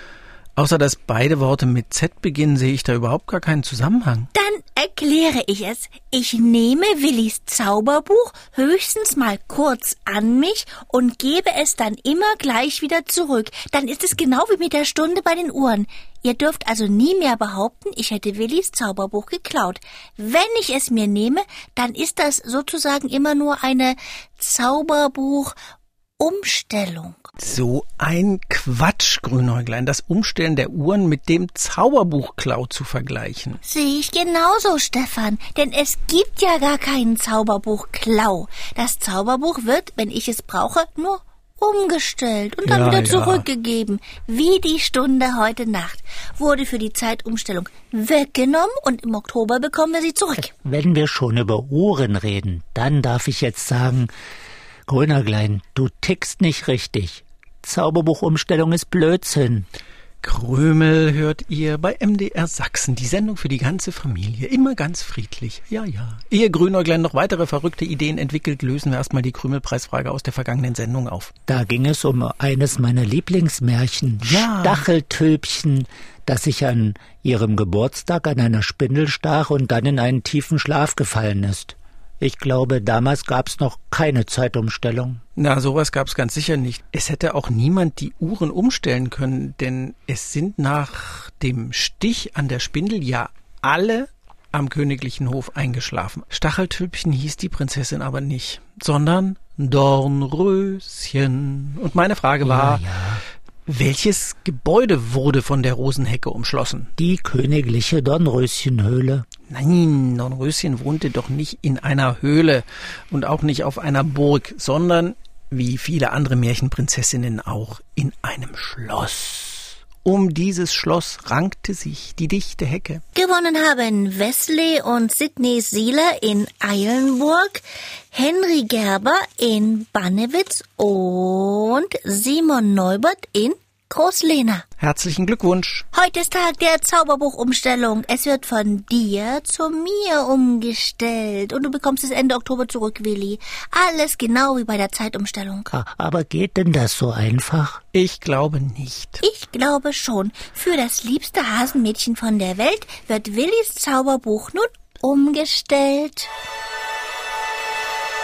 Außer dass beide Worte mit Z beginnen, sehe ich da überhaupt gar keinen Zusammenhang. Dann erkläre ich es. Ich nehme Willis Zauberbuch höchstens mal kurz an mich und gebe es dann immer gleich wieder zurück. Dann ist es genau wie mit der Stunde bei den Uhren. Ihr dürft also nie mehr behaupten, ich hätte Willis Zauberbuch geklaut. Wenn ich es mir nehme, dann ist das sozusagen immer nur eine Zauberbuch Umstellung. So ein Quatsch, Grünäuglein, das Umstellen der Uhren mit dem Zauberbuchklau zu vergleichen. Sehe ich genauso, Stefan. Denn es gibt ja gar keinen Zauberbuchklau. Das Zauberbuch wird, wenn ich es brauche, nur umgestellt und dann Ja, wieder ja. zurückgegeben. Wie die Stunde heute Nacht. Wurde für die Zeitumstellung weggenommen und im Oktober bekommen wir sie zurück. Wenn wir schon über Uhren reden, dann darf ich jetzt sagen, Grünerglein, du tickst nicht richtig. Zauberbuchumstellung ist Blödsinn. Krümel hört ihr bei MDR Sachsen, die Sendung für die ganze Familie. Immer ganz friedlich. Ja, ja. Ehe Grünäuglein noch weitere verrückte Ideen entwickelt, lösen wir erstmal die Krümelpreisfrage aus der vergangenen Sendung auf. Da ging es um eines meiner Lieblingsmärchen, Ja. Stacheltülpchen, das sich an ihrem Geburtstag an einer Spindel stach und dann in einen tiefen Schlaf gefallen ist. Ich glaube, damals gab's noch keine Zeitumstellung. Na, sowas gab's ganz sicher nicht. Es hätte auch niemand die Uhren umstellen können, denn es sind nach dem Stich an der Spindel ja alle am königlichen Hof eingeschlafen. Stacheltülpchen hieß die Prinzessin aber nicht, sondern Dornröschen. Und meine Frage war, welches Gebäude wurde von der Rosenhecke umschlossen? Die königliche Dornröschenhöhle. Nein, Dornröschen wohnte doch nicht in einer Höhle und auch nicht auf einer Burg, sondern, wie viele andere Märchenprinzessinnen auch, in einem Schloss. Um dieses Schloss rankte sich die dichte Hecke. Gewonnen haben Wesley und Sidney Sieler in Eilenburg, Henry Gerber in Bannewitz und Simon Neubert in Großlehner. Herzlichen Glückwunsch. Heute ist Tag der Zauberbuchumstellung. Es wird von dir zu mir umgestellt. Und du bekommst es Ende Oktober zurück, Willi. Alles genau wie bei der Zeitumstellung. Ah, Aber geht denn das so einfach? Ich glaube nicht. Ich glaube schon. Für das liebste Hasenmädchen von der Welt wird Willis Zauberbuch nun umgestellt.